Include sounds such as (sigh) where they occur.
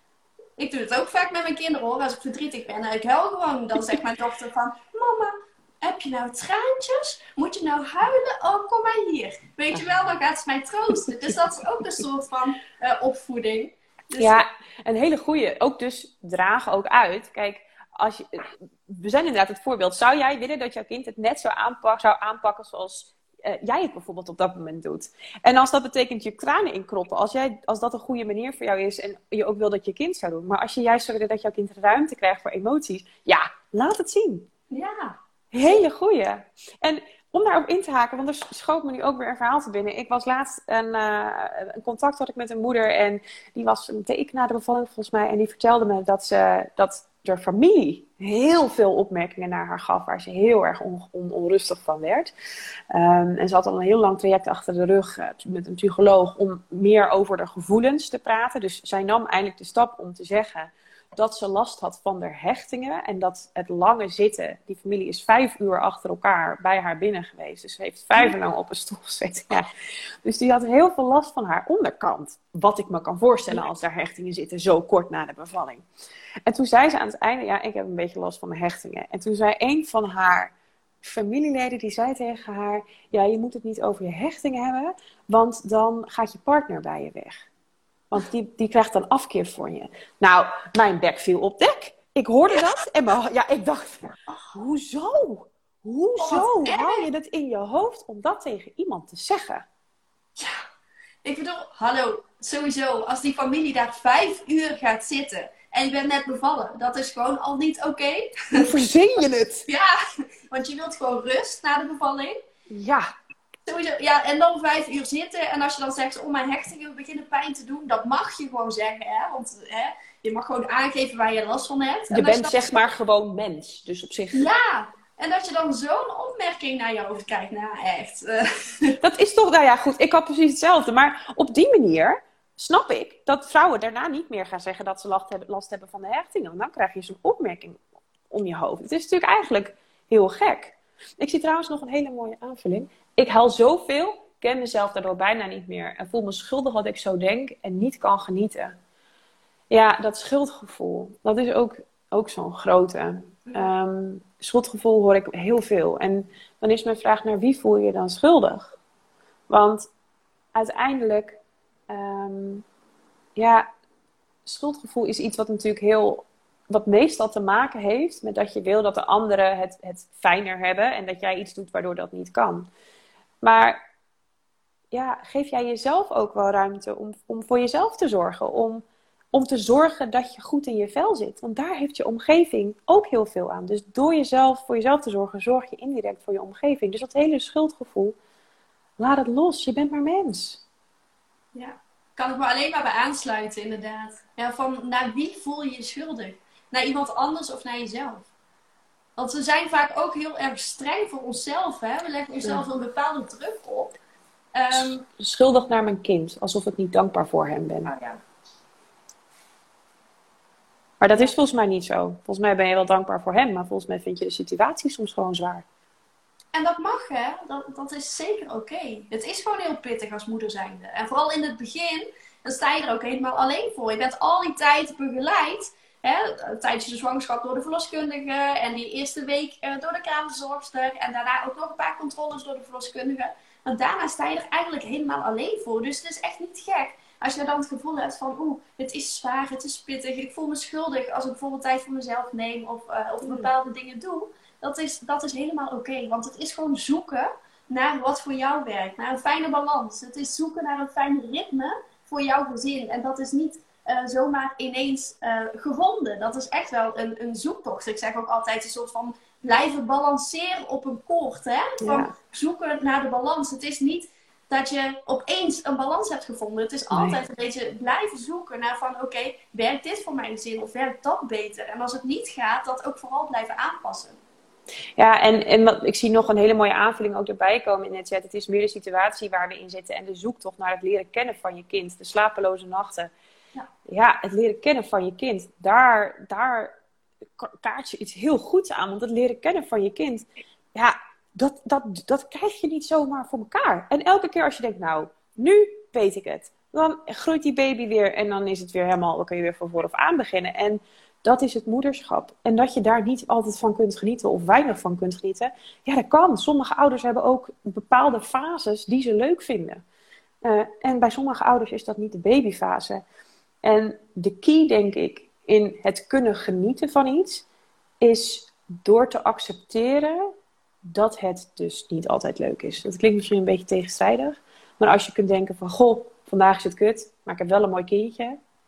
Ik doe het ook vaak met mijn kinderen hoor. Als ik verdrietig ben en ik huil gewoon. Dan zegt mijn dochter van... Mama, heb je nou traantjes? Moet je nou huilen? Oh, kom maar hier. Weet je wel, dan gaat ze mij troosten. Dus dat is ook een soort van uh, opvoeding. Dus... Ja, een hele goede. Ook dus dragen ook uit. Kijk, als je, we zijn inderdaad het voorbeeld. Zou jij willen dat jouw kind het net zo aanpak, zou aanpakken zoals uh, jij het bijvoorbeeld op dat moment doet? En als dat betekent je tranen inkroppen, als, jij, als dat een goede manier voor jou is en je ook wil dat je kind zou doen. Maar als je juist zou willen dat jouw kind ruimte krijgt voor emoties, ja, laat het zien. Ja. Hele goeie. En om daarop in te haken, want er schoot me nu ook weer een verhaal te binnen. Ik was laatst een, uh, een contact had ik met een moeder en die was een teken na de bevalling volgens mij. En die vertelde me dat ze dat de familie heel veel opmerkingen naar haar gaf, waar ze heel erg on, onrustig van werd. Um, en ze had al een heel lang traject achter de rug uh, met een psycholoog om meer over de gevoelens te praten. Dus zij nam eindelijk de stap om te zeggen dat ze last had van de hechtingen en dat het lange zitten, die familie is vijf uur achter elkaar bij haar binnen geweest. Dus ze heeft vijf uur lang op een stoel gezeten. Ja. Dus die had heel veel last van haar onderkant. Wat ik me kan voorstellen als daar hechtingen zitten, zo kort na de bevalling. En toen zei ze aan het einde, ja, ik heb een beetje last van mijn hechtingen. En toen zei een van haar familieleden, die zei tegen haar, ja, je moet het niet over je hechtingen hebben, want dan gaat je partner bij je weg. Want die, die krijgt dan afkeer voor je. Nou, mijn bek viel op dek. Ik hoorde dat en mijn, ja, ik dacht, hoezo? Hoezo oh, hou je het in je hoofd om dat tegen iemand te zeggen? Ja, ik bedoel, hallo, sowieso, als die familie daar vijf uur gaat zitten en je bent net bevallen. Dat is gewoon al niet oké. Hoe verzin je het? (laughs) ja, want je wilt gewoon rust na de bevalling. Ja. Sowieso, ja, en dan vijf uur zitten. En als je dan zegt, oh mijn hechtingen beginnen pijn te doen. Dat mag je gewoon zeggen, hè. Want hè, je mag gewoon aangeven waar je last van hebt. Je bent zeg maar gewoon mens. Dus op zich... Ja, en dat je dan zo'n opmerking naar je hoofd kijkt. Nou, echt. (laughs) Dat is toch, nou ja, goed. Ik had precies hetzelfde. Maar op die manier snap ik dat vrouwen daarna niet meer gaan zeggen dat ze last hebben, last hebben van de hechtingen. Want dan krijg je zo'n opmerking om je hoofd. Het is natuurlijk eigenlijk heel gek. Ik zie trouwens nog een hele mooie aanvulling. Ik huil zoveel, ken mezelf daardoor bijna niet meer. En voel me schuldig wat ik zo denk en niet kan genieten. Ja, dat schuldgevoel, dat is ook, ook zo'n grote. Um, schuldgevoel hoor ik heel veel. En dan is mijn vraag naar wie voel je dan schuldig? Want uiteindelijk, um, ja, schuldgevoel is iets wat natuurlijk heel, wat meestal te maken heeft met dat je wil dat de anderen het, het fijner hebben en dat jij iets doet waardoor dat niet kan. Maar ja, geef jij jezelf ook wel ruimte om, om voor jezelf te zorgen, om om te zorgen dat je goed in je vel zit. Want daar heeft je omgeving ook heel veel aan. Dus door jezelf voor jezelf te zorgen, zorg je indirect voor je omgeving. Dus dat hele schuldgevoel, laat het los. Je bent maar mens. Ja, kan ik me alleen maar bij aansluiten, inderdaad. Ja, van naar wie voel je je schuldig? Naar iemand anders of naar jezelf? Want we zijn vaak ook heel erg streng voor onszelf. Hè? We leggen onszelf een bepaalde druk op. Um, schuldig naar mijn kind, alsof ik niet dankbaar voor hem ben. Oh ja. Maar dat is volgens mij niet zo. Volgens mij ben je wel dankbaar voor hem, maar volgens mij vind je de situatie soms gewoon zwaar. En dat mag, hè? Dat, dat is zeker oké. Het is gewoon heel pittig als moeder zijnde. En vooral in het begin, dan sta je er ook helemaal alleen voor. Je bent al die tijd begeleid. Hè? Tijdens de zwangerschap door de verloskundige. En die eerste week uh, door de kraamverzorgster. En daarna ook nog een paar controles door de verloskundige. Maar daarna sta je er eigenlijk helemaal alleen voor. Dus het is echt niet gek als je dan het gevoel hebt van, oeh, het is zwaar, het is pittig, ik voel me schuldig als ik bijvoorbeeld tijd voor mezelf neem of, uh, of bepaalde dingen doe, dat is, dat is helemaal oké. want het is gewoon zoeken naar wat voor jou werkt, naar een fijne balans. Het is zoeken naar een fijn ritme voor jouw gezin. En dat is niet uh, zomaar ineens uh, gevonden. Dat is echt wel een, een zoektocht. Ik zeg ook altijd een soort van blijven balanceren op een koord. Hè? Van zoeken naar de balans. Het is niet dat je opeens een balans hebt gevonden. Het is altijd een beetje blijven zoeken naar van oké, werkt dit voor mijn zin of werkt dat beter? En als het niet gaat, dat ook vooral blijven aanpassen. Ja, en, en ik zie nog een hele mooie aanvulling ook erbij komen in het chat. Het is meer de situatie waar we in zitten en de zoektocht naar het leren kennen van je kind. De slapeloze nachten. Ja, ja het leren kennen van je kind. Daar, daar kaart je iets heel goeds aan. Want het leren kennen van je kind. Ja, dat, dat, dat krijg je niet zomaar voor elkaar. En elke keer als je denkt, nou, nu weet ik het. Dan groeit die baby weer en dan is het weer helemaal, dan kun je weer van vooraf aan beginnen. En dat is het moederschap. En dat je daar niet altijd van kunt genieten of weinig van kunt genieten. Ja, dat kan. Sommige ouders hebben ook bepaalde fases die ze leuk vinden. Uh, en bij sommige ouders is dat niet de babyfase. En de key, denk ik, in het kunnen genieten van iets, is door te accepteren dat het dus niet altijd leuk is. Dat klinkt misschien een beetje tegenstrijdig. Maar als je kunt denken van, goh, vandaag is het kut, maar ik heb wel een mooi kindje.